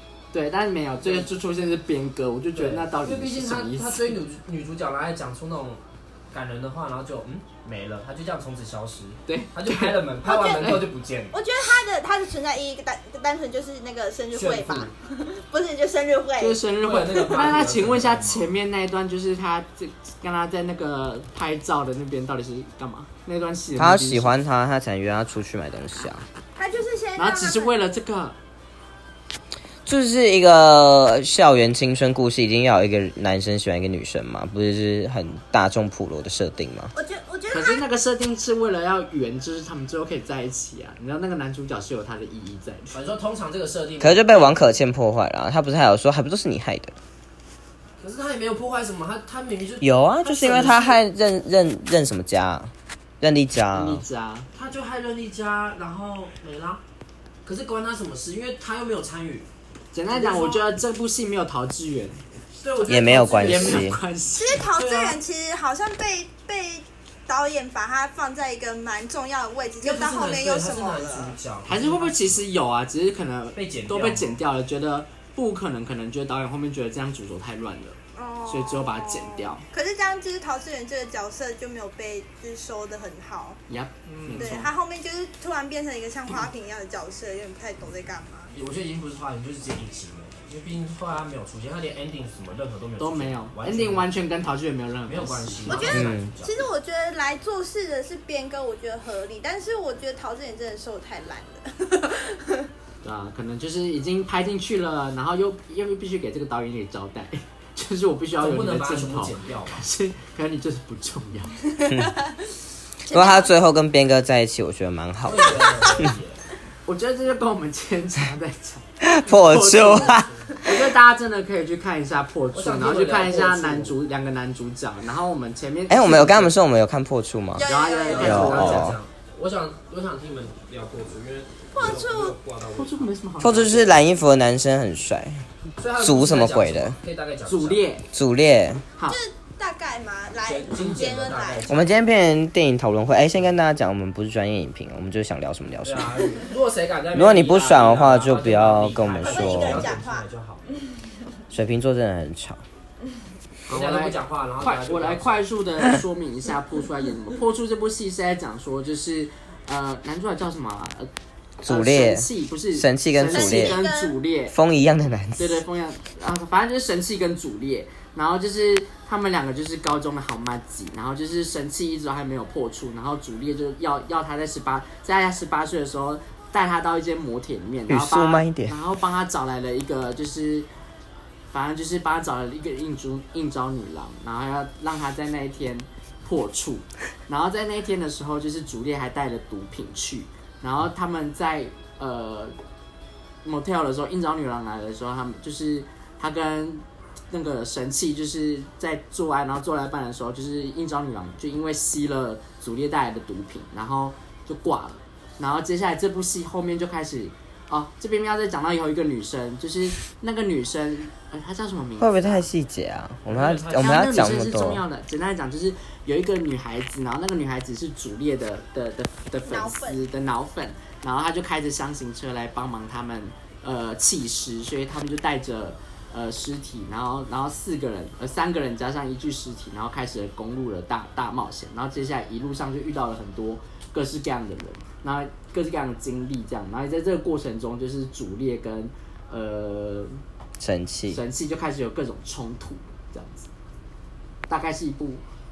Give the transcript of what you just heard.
对，但是没有，最后就出现是编歌，我就觉得那到底因为毕是竟什他么意他思？追女女主角，然后还讲出那种感人的话，然后就嗯没了，他就这样从此消失。对，他就开 了门，拍完门之后就不见了。我觉得他的他的存在意义单单纯就是那个嗯生日会炫富吧，不是就生日就是会，生日对会那个那那请问一下，前面那一段就是他这跟他在那个拍照的那边到底是干嘛？那段戏的目他的是喜欢他，他才约他出去买东西啊，他就是先什么，让然他后只是为了这个，就是一个校园青春故事，一定要有一个男生喜欢一个女生嘛，不是是很大众普罗的设定吗？我觉我觉可得是他那个设定是为了要圆，就是他们最后可以在一起啊。你知道那个男主角是有他的意义在的，反正说通常这个设定，可是就被王可倩破坏了啊、他不是还有说，还不都是你害的？可是他也没有破坏什么，他他明明就有啊，就是因为他他害任任任什么家啊，任丽家啊丽佳他就害任丽佳，然后没啦。可是关他什么事？因为他又没有参与，简单讲，我觉得这部戏没有陶志远对我觉得也没有关也系没有关系其。实陶志对啊远其实好像被被导演把他放在一个蛮重要的位置，就又不是到后面又男什么对他是了男。主角，还是会不会其实有啊？只是可能被剪掉都被剪掉了，觉得不可能，可能觉得导演后面觉得这样主轴太乱了，哦所以最后把它剪掉。可是这样就是陶志远这个角色就没有被就是收的很好，呀、嗯没对错。他后面就是突然变成一个像花瓶一样的角色，有点不太懂在干嘛。嗯我觉得已经不是花影，就是直接隐形了，因为毕竟后来他没有出现，他连 ending 什么任何都没有出现都没有全没有，ending 完全跟陶俊远没有任何没有关系。我觉得嗯其实我觉得来做事的是边哥，我觉得合理，但是我觉得陶志远真的收的太烂 了。对啊，可能就是已经拍进去了，然后又又必须给这个导演给交代， 就是我必须要总有不你的能把它全镜部头，剪掉吧？是可能你就是不重要。如果他最后跟边哥在一起，我觉得蛮好我的，也觉得我觉得这就跟我们今天常在讲。 破处啊。我觉得大家真的可以去看一下《破处我》，想然听我后聊去看一下男主两个男主角，然后我们前面哎、我们有跟他们说我们有看破处吗？有啊有啊有有啊有有有啊哦有我想我想听你们聊破处，因为破处挂到破我处没什么好聊的，破处就是蓝衣服的男生很帅，所以他的组什么鬼的可以大概讲一下主列，主列。好，大概嘛，来简精简边的哥大概来讲。我们今天变成电影讨论会，哎、先跟大家讲，我们不是专业影评，我们就想聊什么聊对什么。啊，如果谁敢在那边如果你不爽的话逼他就不要跟我们说我们一个人讲话就好。水瓶座真的很吵，好大我家都不来讲话，然后大快家，就我来不要快速的说明一下《破处》在演什么。《破处》这部戏是在讲说，就是呃，男主角叫什么啊？呃主烈呃神器不是神器跟神主器烈跟主烈，风一样的男子。对对，风阳啊，反正就是神器跟主烈，然后就是他们两个就是高中的好妈吉，然后就是神器一直都还没有破处，然后主烈就要要他在十八，在他十八岁的时候带他到一间摩铁里面，然后语速帮他慢一点然后帮他找来了一个就是。反正就是帮他找了一个应招应招女郎，然后要让他在那一天破处，然后在那一天的时候，就是主烈还带了毒品去，然后他们在呃 motel 的时候，应招女郎来的时候，他们就是他跟那个神器就是在做爱，然后做到一半的时候，就是应招女郎就因为吸了主烈带来的毒品，然后就挂了。然后接下来这部戏后面就开始哦，这边要再讲到有一个女生，就是那个女生，呃，她叫什么名字会啊？不会太细节啊？我们太要我们然要后讲那那个女么生是重多，要的，简单来讲就是有一个女孩子，然后那个女孩子是主烈的的的的粉脑丝粉的脑粉，然后她就开着箱型车来帮忙他们呃弃尸，所以他们就带着呃尸体，然后然后四个人呃三个人加上一具尸体，然后开始了公路的大大冒险，然后接下来一路上就遇到了很多各式各样的人，然后各式各样的经历这样，然后在这个过程中就是主烈跟呃神器。神器就开始有各种冲突，这样子，大概是一部